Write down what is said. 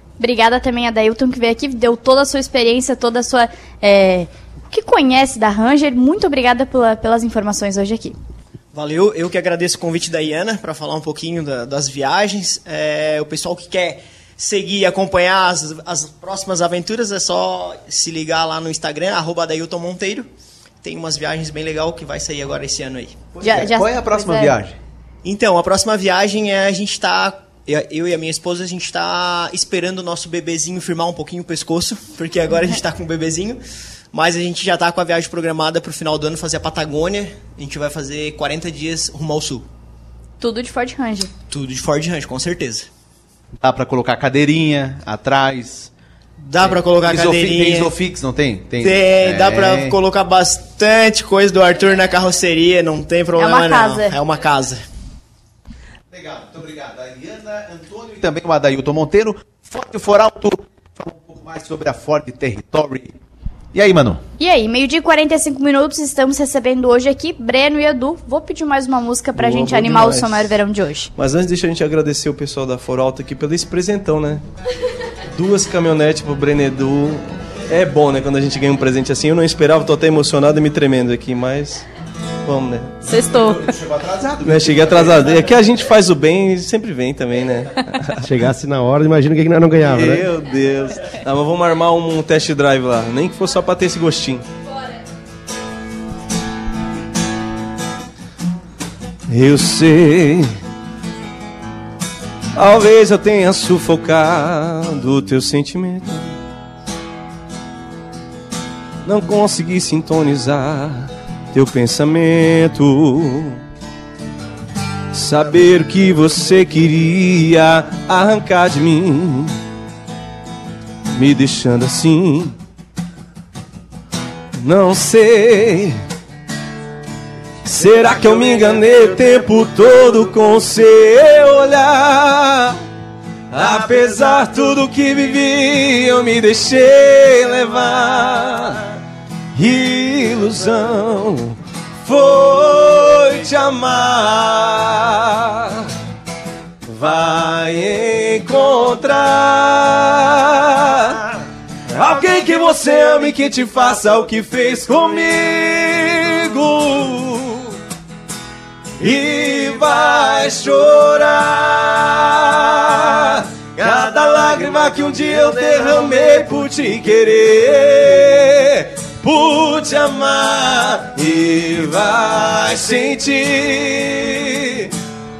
Obrigada também a Dailton que veio aqui, deu toda a sua experiência, toda a sua. É, o que conhece da Ranger. Muito obrigada pela- pelas informações hoje aqui. Valeu, eu que agradeço o convite da Iana para falar um pouquinho da- das viagens. É, o pessoal que quer seguir e acompanhar as, as próximas aventuras é só se ligar lá no Instagram, arroba Adailton Monteiro. Tem umas viagens bem legal que vai sair agora esse ano aí. Já- já- Qual é a próxima é. viagem? Então, a próxima viagem é a gente tá. Eu e a minha esposa, a gente tá esperando o nosso bebezinho firmar um pouquinho o pescoço, porque agora a gente tá com o bebezinho. Mas a gente já tá com a viagem programada pro final do ano fazer a Patagônia. A gente vai fazer 40 dias rumo ao sul. Tudo de Ford Ranger. Tudo de Ford Ranch, com certeza. Dá pra colocar cadeirinha atrás. Dá pra colocar Isofi- cadeirinha. Tem Isofix, não tem? Tem, dá pra Tem. colocar bastante coisa do Arthur na carroceria, não tem problema uma não. casa. É uma casa. Legal, muito obrigado. A Eliana, Antônio e também o Adailton Monteiro. Ford Foralto, falou um pouco mais sobre a Ford Territory. E aí, mano? E aí, meio-dia e 45 minutos, estamos recebendo hoje aqui Breno e Edu. Vou pedir mais uma música pra Boa, gente animar demais. o Som Maior Verão de hoje. Mas antes deixa a gente agradecer o pessoal da Foralto aqui pelo esse presentão, né? Duas caminhonetes pro Brenedu. É bom, né? Quando a gente ganha um presente assim. Eu não esperava, tô até emocionado e me tremendo aqui, mas. Vamos, né? Sextou. Chegou atrasado. Né, Cheguei atrasado. É que a gente faz o bem e sempre vem também, né? Chegasse na hora, imagina o que nós não ganhava, né? Meu Deus. Ah, mas vamos armar um test drive lá. Nem que for só pra ter esse gostinho. Eu sei. Talvez eu tenha sufocado o teu sentimento. Não consegui sintonizar teu pensamento. Saber o que você queria arrancar de mim, me deixando assim. Não sei. Será que eu me enganei o tempo todo com seu olhar? Apesar tudo que vivi, eu me deixei levar. Ilusão foi te amar. Vai encontrar alguém que você ame que te faça o que fez comigo. E vai chorar cada lágrima que um dia eu derramei por te querer, por te amar. E vai sentir